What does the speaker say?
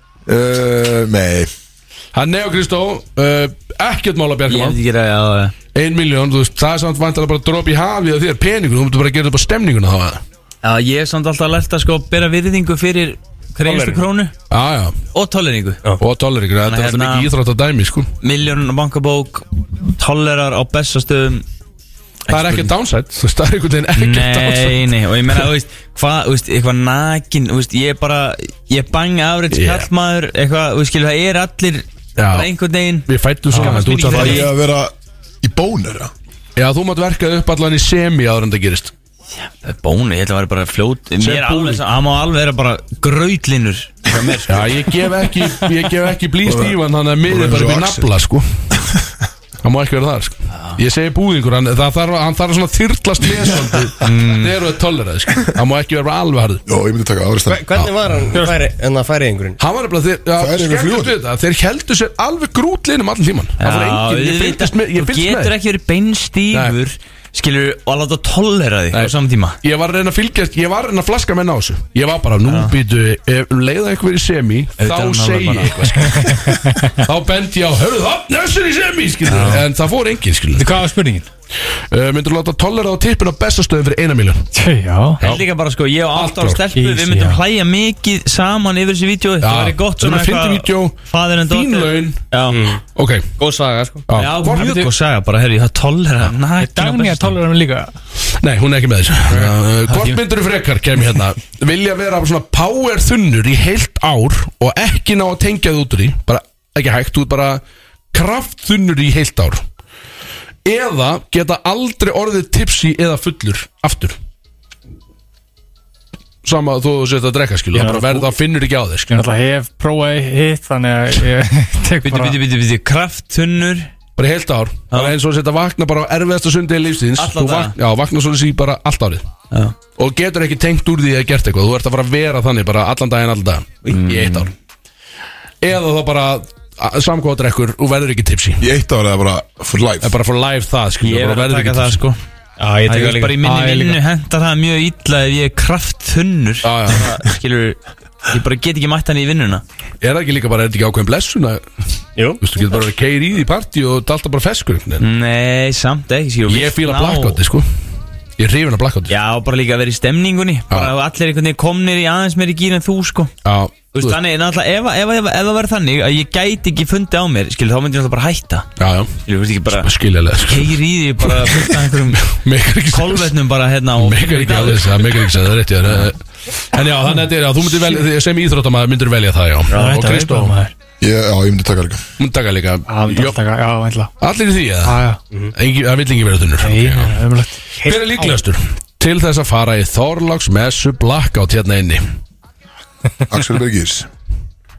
Uh, Nei, Hann er á Kristó uh, Ekkert mála Ég Bjarkimar myndi gera, já, já Ein miljón, þú veist, það er samt vantilega bara að dropa í hafið á þér peningur, þú mútu bara að gera þetta upp á stemninguna þá að Já, ég hef samt alltaf lært að sko bera virðingu fyrir hverjastu krónu Já, já, og tolleringu og tolleringur, þetta er alltaf Hérna- mikið íþrótt að dæmi, sko Miljónun á bankabók, tollerar á bestastöðum Það er ekki downside, þú veist, það er einhvern veginn ekki downside Nei, nei, og ég meina, þú veist, hvað, þú veist, eitthvað nakin, þú veist, ég er bara, ég er bang afrits Yeah. yeah. kallmaður, eitthvað, þú skilur, það er allir Já. bara einhvern veginn Við fættum svona, Skammast þú ert mín í það að er ég að vera í bónur eða? Já, þú mátt verka upp allan í semi áður en það gerist Bónu, ég held að vera bara fljót, mér er alveg, það má alveg vera bara gröðlinur sko. Já, ég gef ekki, ég gef ekki blíst ívan, þannig að miður bara upp í Axel. nafla, sko Það má ekki vera þar, sko Ég segi búðingur, hann það þarf, hann þarf svona þyrtlast lesandi Mm. Þegar þú er tollerað, sko Það má ekki vera alveg harður Jó, ég myndi taka afræstan Hvernig var hann færi, hérna, en það færi einhverjum? Hann var nefnilega þeir, Þær já, eru skemmtilegt fljúgandi. við þetta Þeir heldur sér alveg grútlinum allan tíman Það fór engin, ég fylgist með, ég þú fylgist getur með ekki verið beinstífur, skilur, og að láta tollera þig Nei. á saman tíma Ég var að reyna að fylgjast, ég var að reyna að flaska menna á þessu Ég var bara, nú býtu, ef leiða einhver í semi Þá segi Auðvitað er hann alveg ég bara- eitthvað skilur. Þá bendi ég á, hörðu það, nössur í semi skilur. En það fór engin, skilur Hvað var spurningin? uh, Myndur láta tollera á tippin á bestastöðum fyrir eina miljón Já Það er líka bara sko, ég og Allt allt ára klár. stelpu, við Easy, myndum já. hlæja mikið saman yfir þessu vídeo, Já. það væri gott Þetta svona er fyndið vídeó, faðir en Þín dóttir. laun Já, Ok, Góð saga, sko já, já Hvort- mjög góð saga bara, herri, það tollera nakin á Dagný að bestu. tólera mig líka Nei, hún er ekki með þessu uh, Hvort myndur frekar, kem ég hérna Vilja vera svona power þunnur í heilt ár Og ekki ná að tengja þið út úr því Bara, ekki hægt, þú ert bara Kraft þunnur í heilt ár Eða geta aldrei orðið tipsi eða fullur Aftur Sama að þú setja að drekka skilu Það bara verða að finnur ekki á þér Ég skilu náttúrulega hef prófað hitt Þannig að ég tek Bíti, bara bíti, bíti, bíti, krafthunnur Bara í heilt ár Bara eins og að setja að vakna bara á erfiðasta sundi í lífstíðins Alla Þú daga. vak- Já, vakna svo þessi bara allt árið Já. og getur ekki tengt úr því að gert eitthvað þú ert að fara að vera þannig bara allan daginn allan Mm. daginn í eitt ár eða þá bara samkvæður ekkur og verður ekki tipsi Í eitt ára eða bara for life en bara for life það skilur Ég bara verð að verður taka ekki það tipsi sko Já, ég Það er bara í Já, ég minni líka. vinnu hendar það mjög illa ef ég er krafthunnur Já, já. Skilur, ég bara get ekki mætt hann í vinnuna er það ekki líka bara, er þetta ekki ákveðin blessun að- Jú þú veist, þú getur bara að keira í því í partí og þetta er alltaf bara feskur einhvern veginn. Nei, samt ekki, skilur ég fíla ná- blackouti sko ég er hrifin af blackouti Já, bara líka að vera í stemningunni Bara að allir einhvern veginn komnir í aðeins meiri gýr en þú sko já, Þú veist, þannig, náttúrulega, ef, ef, ef, ef það verður þannig að ég gæti ekki fundið á mér, skilur, þá myndi ég náttúrulega bara hætta já, já Skilur, þú veist ekki bara, skiljaðlega sko keir í því bara fullt af einhverjum Megar ekki kolvetnum bara hérna og Megar ekki að þess, megar ekki að það er rétt já, það er- En já, þannig að þetta er, já, þú myndir velja, sem íþróttamaður myndir velja það, já Og Þetta er Kristó, bara maður Ég- Já, ég myndi taka líka hún taka líka Já, við Jó, þarfum að taka- Já, ætla Allir í því eða? Já, já Engi, það vill ekki vera þunnur Nei, það er ömulegt Hver er líklegastur til þess að fara í Þorláks messu blackout hérna inni? Axel Bergis